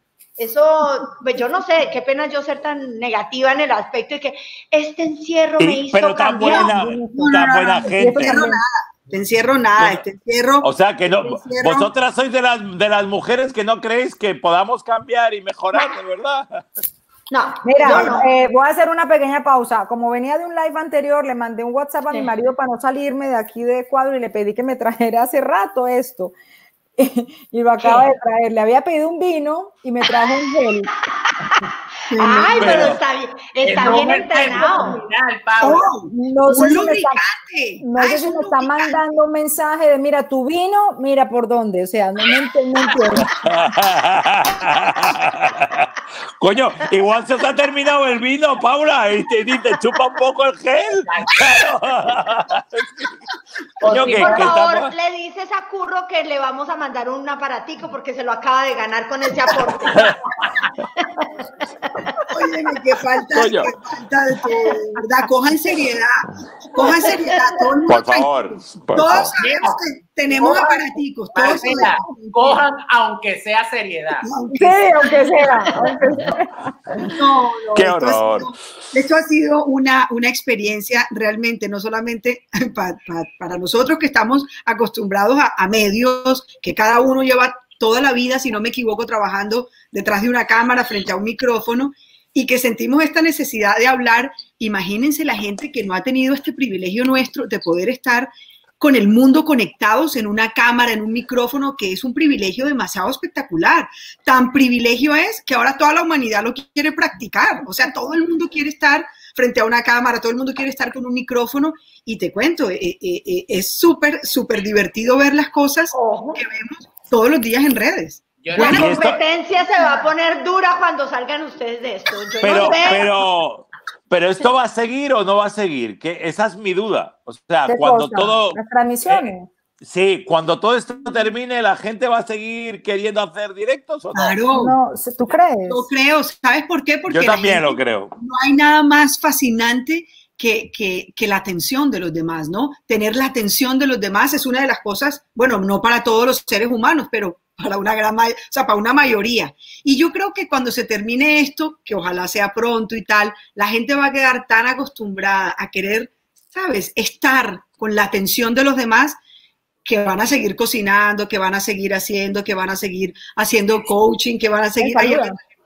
Eso, pues yo no sé, qué pena yo ser tan negativa en el aspecto de que este encierro me hizo Pero tan cambiar. buena, tan buena gente. Te encierro nada, este encierro. O sea que no, vosotras sois de las, de las mujeres que no creéis que podamos cambiar y mejorar, de verdad. No, mira, no. Eh, voy a hacer una pequeña pausa. Como venía de un live anterior, le mandé un WhatsApp a sí. mi marido para no salirme de aquí de cuadro y le pedí que me trajera hace rato esto. y lo acaba de traer. Le había pedido un vino y me trajo un gel. Ay, pero, está bien, está bien entrenado. Oh, no sé, si me, está, no sé si me está mandando un mensaje de mira tu vino, mira por dónde. O sea, no me entiendo. Coño, igual se ha terminado el vino, Paula, y te, te chupa un poco el gel. Que, por favor, le dices a Curro que le vamos a mandar un aparatico porque se lo acaba de ganar con ese aporte. Oye, qué falta, qué falta de todo, ¿verdad? Cojan seriedad, cojan seriedad. por favor. todos sabemos que tenemos aparaticos. Todos cojan aunque sea seriedad. Sí, aunque sea. No, no, qué horror. Esto ha sido, una, una experiencia realmente, no solamente para nosotros que estamos acostumbrados a, a medios, que cada uno lleva toda la vida, si no me equivoco, trabajando detrás de una cámara frente a un micrófono y que sentimos esta necesidad de hablar, imagínense la gente que no ha tenido este privilegio nuestro de poder estar con el mundo conectados en una cámara, en un micrófono, que es un privilegio demasiado espectacular. Tan privilegio es que ahora toda la humanidad lo quiere practicar. O sea, todo el mundo quiere estar frente a una cámara, todo el mundo quiere estar con un micrófono. Y te cuento, eh, eh, eh, es súper, súper divertido ver las cosas que vemos todos los días en redes. La competencia se va a poner dura cuando salgan ustedes de esto. pero, pero, pero esto va a seguir o no va a seguir, que esa es mi duda. O sea, cuando todo las transmisiones. Eh, sí, cuando todo esto termine, la gente va a seguir queriendo hacer directos o no. Claro. No, ¿tú crees? Yo creo, ¿sabes por qué? Porque yo también lo creo. No hay nada más fascinante que, que, que, la atención de los demás, ¿no? Tener la atención de los demás es una de las cosas, bueno, no para todos los seres humanos, pero para una gran, o sea, para una mayoría. Y yo creo que cuando se termine esto, que ojalá sea pronto y tal, la gente va a quedar tan acostumbrada a querer, ¿sabes?, estar con la atención de los demás que van a seguir cocinando, que van a seguir haciendo, que van a seguir haciendo coaching, que van a seguir...